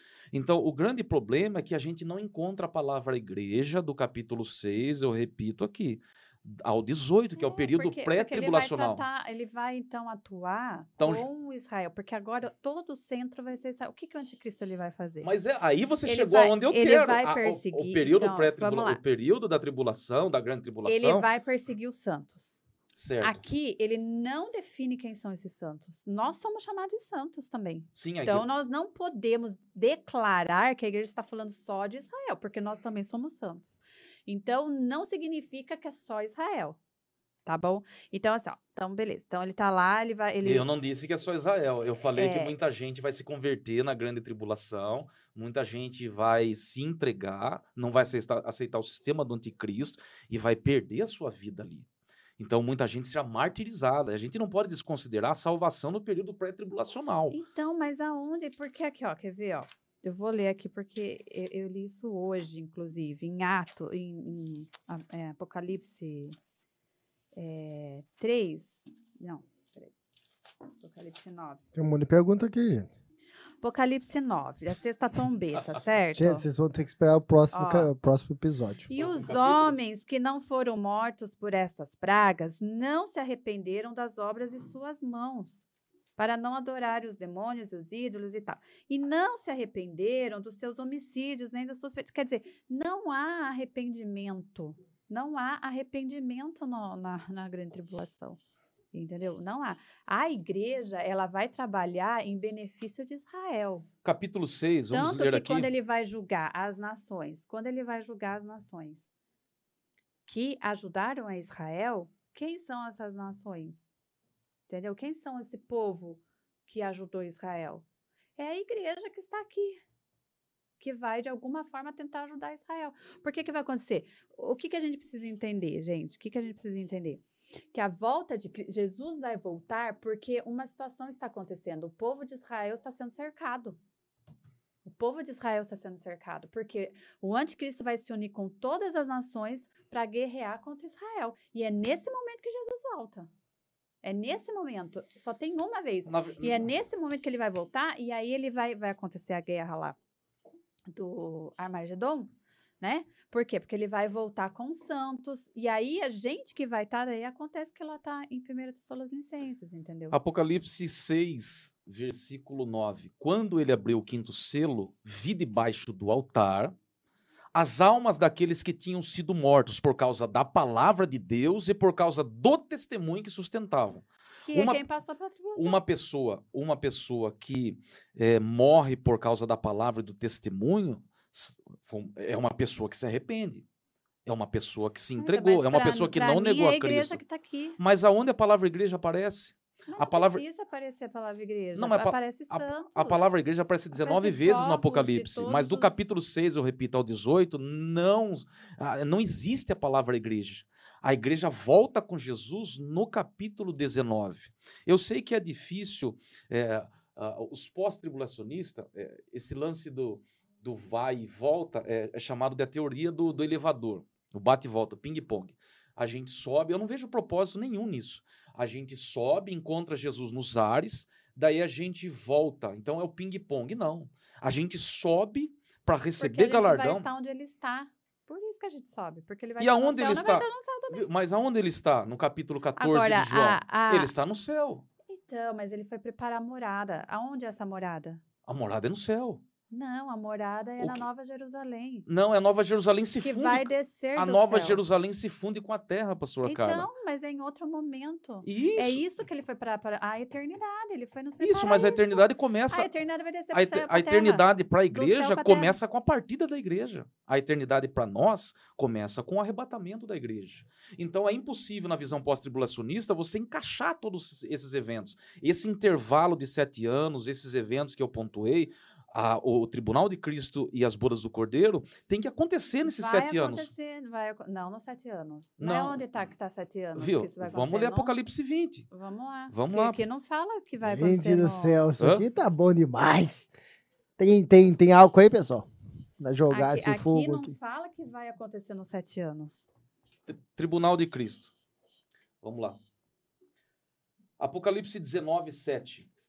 Então, o grande problema é que a gente não encontra a palavra igreja do capítulo 6, eu repito aqui, ao 18, que é o período pré-tribulacional. Ele ele vai, então, atuar Então, com Israel. Porque agora todo o centro vai ser Israel. O que, que o anticristo ele vai fazer? Mas é, aí você Ele chegou vai- aonde eu ele quero. vai A- o- o, perseguir, período então, pré-tribula- vamos lá. o período da tribulação, da grande tribulação, ele vai perseguir os santos. Certo. Aqui, ele não define quem são esses santos. Nós somos chamados de santos também. Sim, Então, nós não podemos declarar que a igreja está falando só de Israel, porque nós também somos santos. Então, não significa que é só Israel. Tá bom? Então, assim, ó. Então, beleza. Então, ele tá lá, ele vai. Ele... Eu não disse que é só Israel. Eu falei que É. muita gente vai se converter na grande tribulação, muita gente vai se entregar, não vai aceitar, aceitar o sistema do anticristo e vai perder a sua vida ali. Então, muita gente será martirizada. A gente não pode desconsiderar a salvação no período pré-tribulacional. Então, mas aonde? Porque aqui, ó, quer ver, ó. Eu vou ler aqui porque eu, eu li isso hoje, inclusive, em Ato, em, em, é, Apocalipse é, 3. Não, peraí. Apocalipse 9. Tem um monte de pergunta aqui, gente. Apocalipse 9, a sexta trombeta, certo? Gente, vocês vão ter que esperar o próximo, o próximo episódio. E Próximo os capítulo. homens que não foram mortos por estas pragas não se arrependeram das obras de suas mãos, para não adorarem os demônios e os ídolos e tal. E não se arrependeram dos seus homicídios, nem das suas feitas. Quer dizer, não há arrependimento. Não há arrependimento no- na, na grande tribulação. Entendeu? Não há. A igreja, ela vai trabalhar em benefício de Israel. Capítulo 6, vamos Tanto ler que aqui. quando ele vai julgar as nações, quando ele vai julgar as nações que ajudaram a Israel, quem são essas nações? Entendeu? Quem são esse povo que ajudou Israel? É a igreja que está aqui, que vai de alguma forma tentar ajudar Israel. Por que que vai acontecer? O que que a gente precisa entender, gente? O que que a gente precisa entender? Que a volta de Jesus vai voltar porque uma situação está acontecendo. O povo de Israel está sendo cercado. O povo de Israel está sendo cercado, porque o anticristo vai se unir com todas as nações para guerrear contra Israel. E é nesse momento que Jesus volta. É nesse momento. Só tem uma vez. E é nesse momento que ele vai voltar, e aí ele vai, vai acontecer a guerra lá do Armagedon, né? Por quê? Porque ele vai voltar com os santos, e aí a gente que vai estar, daí acontece que ela tá em 1 Tessalonicenses, entendeu? Apocalipse 6, versículo 9. Quando ele abriu o quinto selo, vi debaixo do altar as almas daqueles que tinham sido mortos por causa da palavra de Deus e por causa do testemunho que sustentavam. Que uma- é quem passou pela tribulação. Uma pessoa, uma pessoa que eh, morre por causa da palavra e do testemunho é uma pessoa que se arrepende. É uma pessoa que se entregou, mas é uma pessoa que não negou é a a igreja Cristo. aqui. Mas aonde a palavra igreja aparece? Não A palavra- precisa aparecer a palavra igreja. Não, aparece santos. A palavra igreja aparece 19 Aparece vezes no Apocalipse, mas do capítulo 6, eu repito, ao 18, não, ah, não existe a palavra igreja. A igreja volta com Jesus no capítulo 19. Eu sei que é difícil, é, ah, os pós-tribulacionistas, é, esse lance do, do vai e volta é, é chamado de a teoria do, do elevador, o bate e volta, ping-pong. A gente sobe, eu não vejo propósito nenhum nisso. A gente sobe, encontra Jesus nos ares, daí a gente volta. Então é o ping-pong. Não. A gente sobe para Porque a receber gente vai galardão. estar onde ele está. Por isso que a gente sobe. Porque ele vai E aonde ele vai está? Mas aonde ele está? No capítulo 14 Agora, de João. a, a... Ele está no céu. Então, mas ele foi preparar a morada. Aonde é essa morada? A morada é no céu. Não, a morada é na que- Nova Jerusalém. Não, é a Nova Jerusalém se Que funde. vai descer A Nova céu. Jerusalém se funde com a terra, pastora Carla. Então, mas é em outro momento. Isso. É isso que ele foi para, a eternidade. Ele foi nos preparar Isso, mas a isso. eternidade começa. A eternidade vai descer A, céu, a eternidade para a igreja começa com a partida da igreja. A eternidade para nós começa com o arrebatamento da igreja. Então é impossível, na visão pós-tribulacionista, você encaixar todos esses eventos. Esse intervalo de sete anos, esses eventos que eu pontuei, a- o Tribunal de Cristo e as bodas do Cordeiro, tem que acontecer nesses vai sete anos. acontecer, Vai, aco- não, nos sete anos. Não. Não. é onde está que está sete anos Viu? que isso vai Vamos ler não? Apocalipse 20. Vamos lá. Vamos porque lá. Aqui não fala que vai acontecer Gente do céu, isso Hã? aqui tá bom demais. Tem, tem, tem álcool aí, pessoal? Pra jogar Aqui, esse aqui fogo não aqui. fala que vai acontecer nos sete anos. Tri- Tribunal de Cristo. Vamos lá. Apocalipse 19, 7.